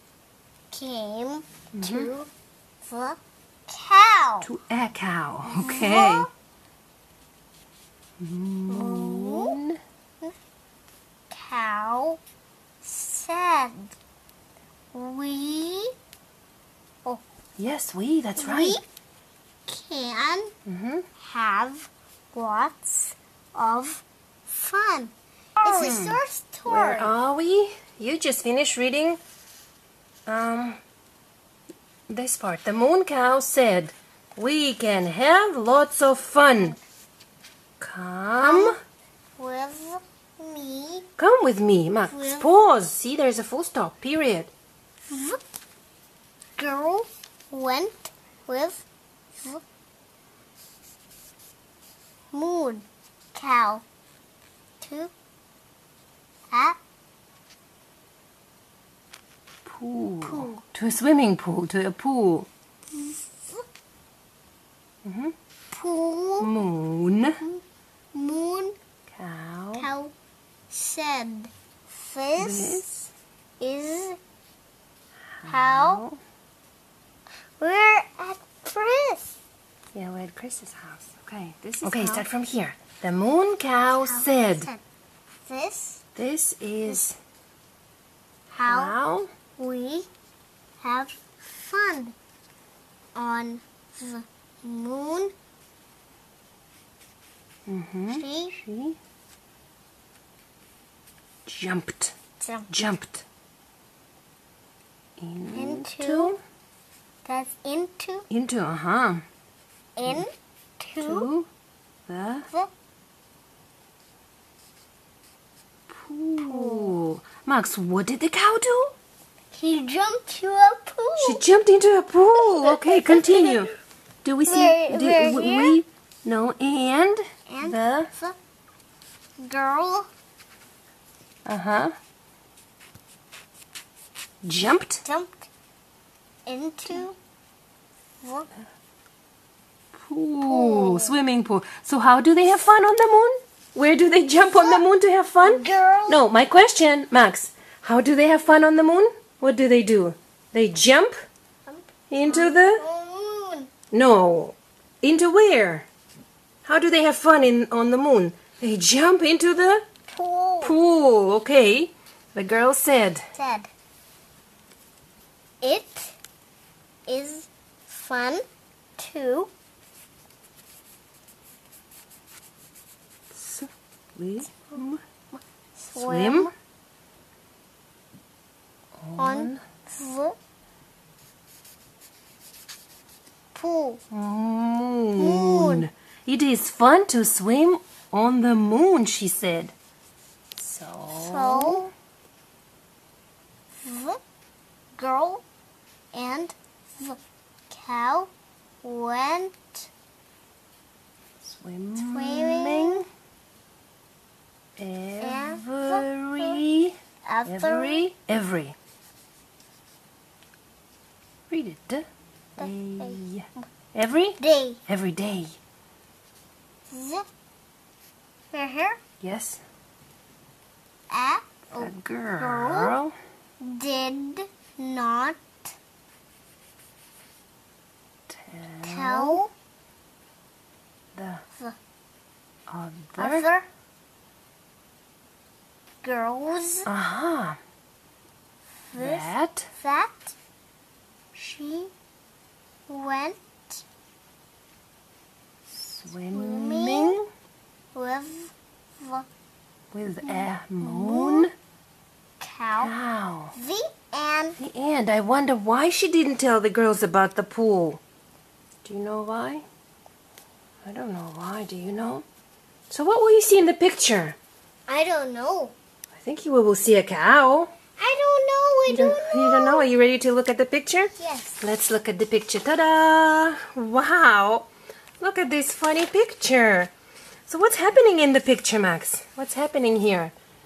came to the cow. To a cow. Okay. Moon. Cow said, "We Yes, we, that's right. we can hmm have lots of fun." This is your story. Where are we? You just finished reading um this part. The moon cow said, "We can have lots of fun." Come, with me. come with me, Max. Yeah. Pause. See, there's a full stop. Period. The girl went with the moon cow to a Pool. Pool. To a swimming pool. To a pool. hmm pool. Moon Moon cow. cow said, "This This is how we're at Chris." Yeah, we're at Chris's house. Okay, this is okay. Start from here. The moon cow said, "This "This is how." how we have fun on the moon. hmm She she jumped, jumped jumped into Into. that's into into uh huh into to the the pool. Max, what did the cow do? He jumped to a pool. She jumped into a pool. Okay, continue. Do we see? We're- do, we're we, no, and, and the the girl uh huh jumped jumped into the pool, swimming pool. So how do they have fun on the moon? Where do they jump on the moon to have fun? girl. No, my question, Max. How do they have fun on the moon? What do they do? They jump into the moon. no, into where? How do they have fun in on the moon? They jump into the Pool. pool. Okay. The girl said, Said is fun to Swim. swim, Swim. on the Oh, pool. Moon. It is fun to swim on the moon, she said. So, So the girl and the cow went swimming, Swimming. every, every, every. Read it. Day. Every, day. every day. The here Yes, a a girl did not tell tell the the other. other girls Uh-huh. this, That that she went swimming with the with a moon cow. cow. The and The end. I wonder why she didn't tell the girls about the pool. Do you know why? I don't know why. Do you know? So what will you see in the picture? I don't know. I think you will see a cow. I don't know. I You don't, don't, know. you don't know? Are you ready to look at the picture? Yes. Let's look at the picture. Ta-da! Wow! Look at this funny picture. So what's happening in the picture, Max? What's happening here?